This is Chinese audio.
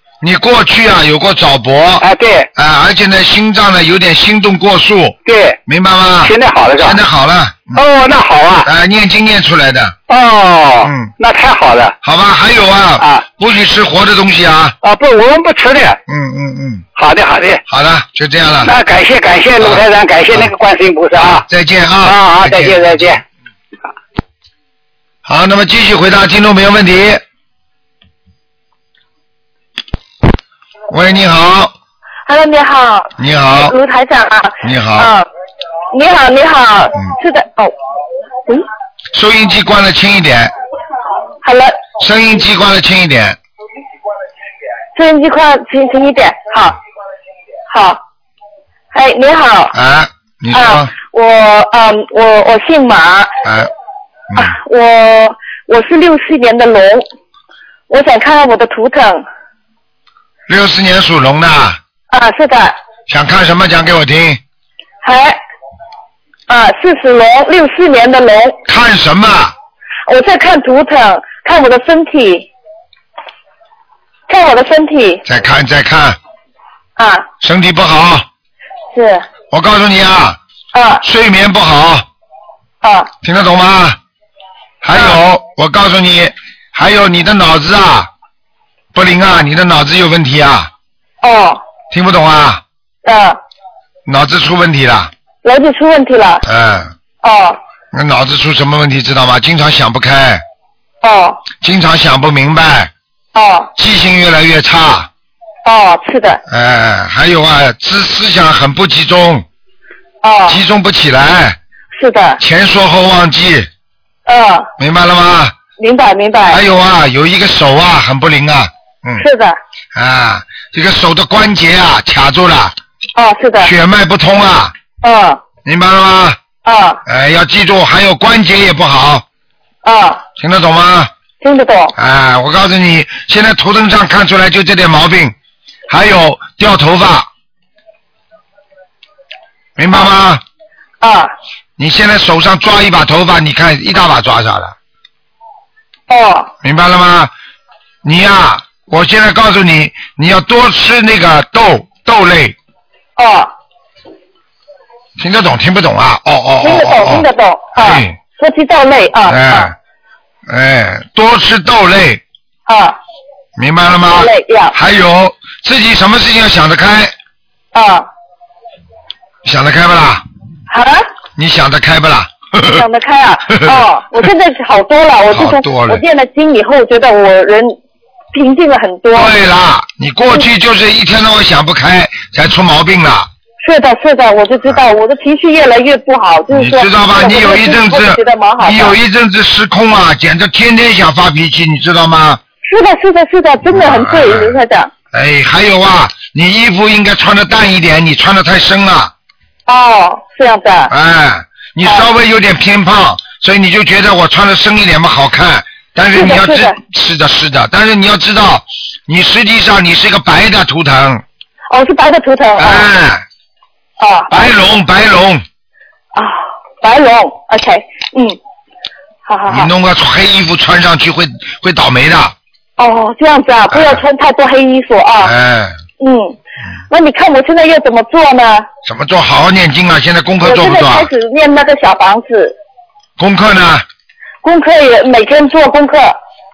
你过去啊有过早搏，啊，对啊，而且呢心脏呢有点心动过速，对，明白吗？现在好了是吧啊现在？好了，嗯哦，那好啊。啊，念经念出来的，哦嗯，那太好了好吧？还有啊，啊不许吃活的东西啊。啊！不，我们不吃的。嗯嗯嗯，好的，好的。好了，就这样了。那感谢感谢卢台长，感谢那个观世音菩萨啊！再见啊啊！啊，再见再见。好，那么继续回答听众朋友问题。喂，你好， Hello，你好，你好，卢台长啊。你好，啊，你好，你好，嗯是的，哦，嗯，收音机关了轻一点，好了，收音机关了轻一点。收音机快轻轻一点，好，好，哎，你好，啊，你说，啊，我嗯，我我姓马，啊，嗯，啊，我我是六四年的龙，我想看看我的图腾，六四年属龙的，啊，是的，想看什么讲给我听，还，啊，四十龙，六四年的龙，看什么？我在看图腾，看我的身体，看我的身体，再看再看，啊，身体不好，是，我告诉你啊，啊睡眠不好，啊，听得懂吗？还有，我告诉你，还有你的脑子啊，不灵啊，你的脑子有问题啊，哦，听不懂啊，啊，脑子出问题了，脑子出问题了，嗯，哦那脑子出什么问题知道吗？经常想不开，哦经常想不明白，哦记性越来越差，哦，是的，哎、还有啊，思思想很不集中，哦，集中不起来，是的，前说后忘记，嗯，明白了吗？明白明还白，有啊，有一个手啊，很不灵啊，嗯，是的，啊，这个手的关节啊卡住了，哦，是的，血脉不通啊，嗯明白了吗？嗯哎，要记住，还有关节也不好，嗯，听得懂吗？听得懂，啊，我告诉你，现在图腾上看出来就这点毛病，还有掉头发，明白吗？啊你现在手上抓一把头发，你看一大把抓下来，哦明白了吗？你呀、我现在告诉你，你要多吃那个豆豆类，哦，听得懂听不懂啊？哦哦哦听得哦懂哦听得懂啊对，说起豆类啊哎啊哎，多吃豆类，啊明白了吗豆？类呀还有自己什么事情要想得开，啊想得开不啦？啊，你想得开不啦？想得 开啊哦，我现在好多了，我好自从多了我念了经以后，觉得我人平静了很多，对啦，你过去就是一天到晚想不开，才出毛病啦。是的，是的，我就知道我的情绪越来越不好，就嗯是你说，知道吧？你有一阵我子觉得蛮好，的，你有一阵子失控啊，简直天天想发脾气，你知道吗？是的，是的，是的，真的很哎对，林科长。哎，还有啊，你衣服应该穿的淡一点，你穿的太深啊了。哦，这样的， 哎，你稍微有点偏胖，所以你就觉得我穿的深一点嘛好看。但是你要知是的是的，是的，但是你要知道，你实际上你是一个白的图腾，哦，是白的图腾，啊哎，啊白龙白龙，啊，白龙，OK，嗯，好好你好，弄个黑衣服穿上去会会倒霉的，哦，这样子啊，不要穿太多黑衣服啊，哎，嗯，那你看我现在要怎么做呢？怎么做？好好念经啊！现在功课我做哦不现在做啊开？始念那个小房子，功课呢？功课也每天做功课。啊呃